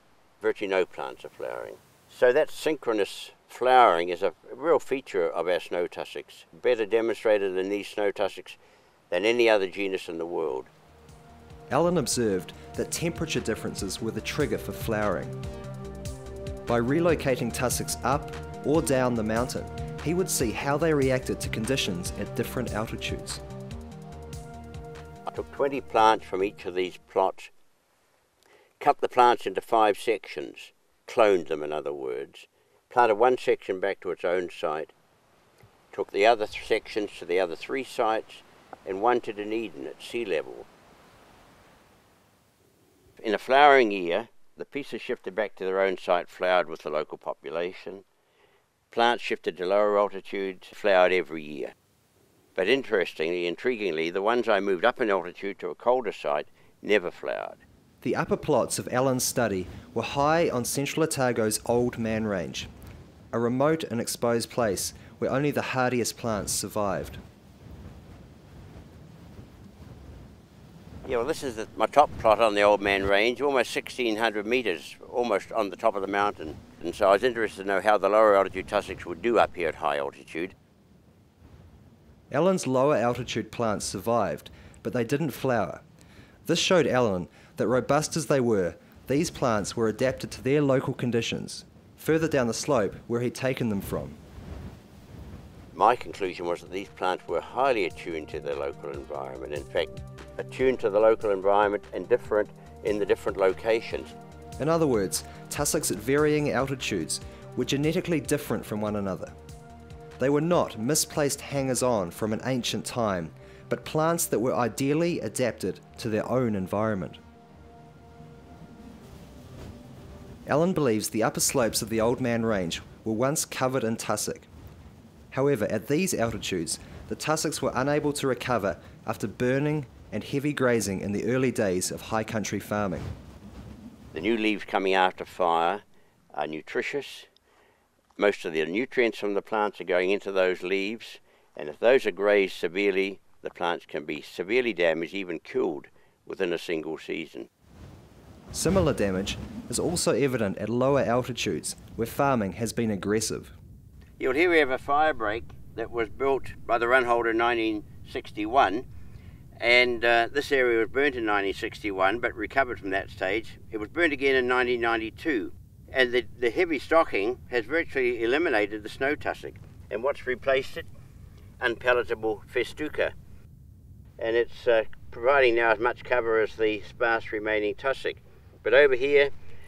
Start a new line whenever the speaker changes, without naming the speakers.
virtually no plants are flowering. So that synchronous flowering is a real feature of our snow tussocks, better demonstrated in these snow tussocks than any other genus in the world.
Alan observed that temperature differences were the trigger for flowering. By relocating tussocks up or down the mountain, he would see how they reacted to conditions at different altitudes.
I took 20 plants from each of these plots, cut the plants into five sections, cloned them in other words, planted one section back to its own site, took the other sections to the other three sites, and one to Dunedin at sea level. In a flowering year, the pieces shifted back to their own site flowered with the local population. Plants shifted to lower altitudes flowered every year. But interestingly, intriguingly, the ones I moved up in altitude to a colder site never flowered.
The upper plots of Alan's study were high on Central Otago's Old Man Range, a remote and exposed place where only the hardiest plants survived.
Yeah, well, this is the, my top plot on the Old Man Range, almost 1,600 metres, almost on the top of the mountain. And so I was interested to know how the lower altitude tussocks would do up here at high altitude.
Alan's lower altitude plants survived, but they didn't flower. This showed Alan that robust as they were, these plants were adapted to their local conditions, further down the slope where he'd taken them from.
My conclusion was that these plants were highly attuned to their local environment, in fact, attuned to the local environment and different in the different locations.
In other words, tussocks at varying altitudes were genetically different from one another. They were not misplaced hangers on from an ancient time, but plants that were ideally adapted to their own environment. Alan believes the upper slopes of the Old Man Range were once covered in tussock. However, at these altitudes, the tussocks were unable to recover after burning and heavy grazing in the early days of high country farming.
The new leaves coming after fire are nutritious. Most of the nutrients from the plants are going into those leaves, and if those are grazed severely, the plants can be severely damaged, even killed, within a single season.
Similar damage is also evident at lower altitudes where farming has been aggressive.
You'll hear we have a fire break that was built by the Runholder in 1961 and uh, this area was burnt in 1961 but recovered from that stage. It was burnt again in 1992 and the, the heavy stocking has virtually eliminated the snow tussock and what's replaced it? Unpalatable festuca and it's uh, providing now as much cover as the sparse remaining tussock. But over here,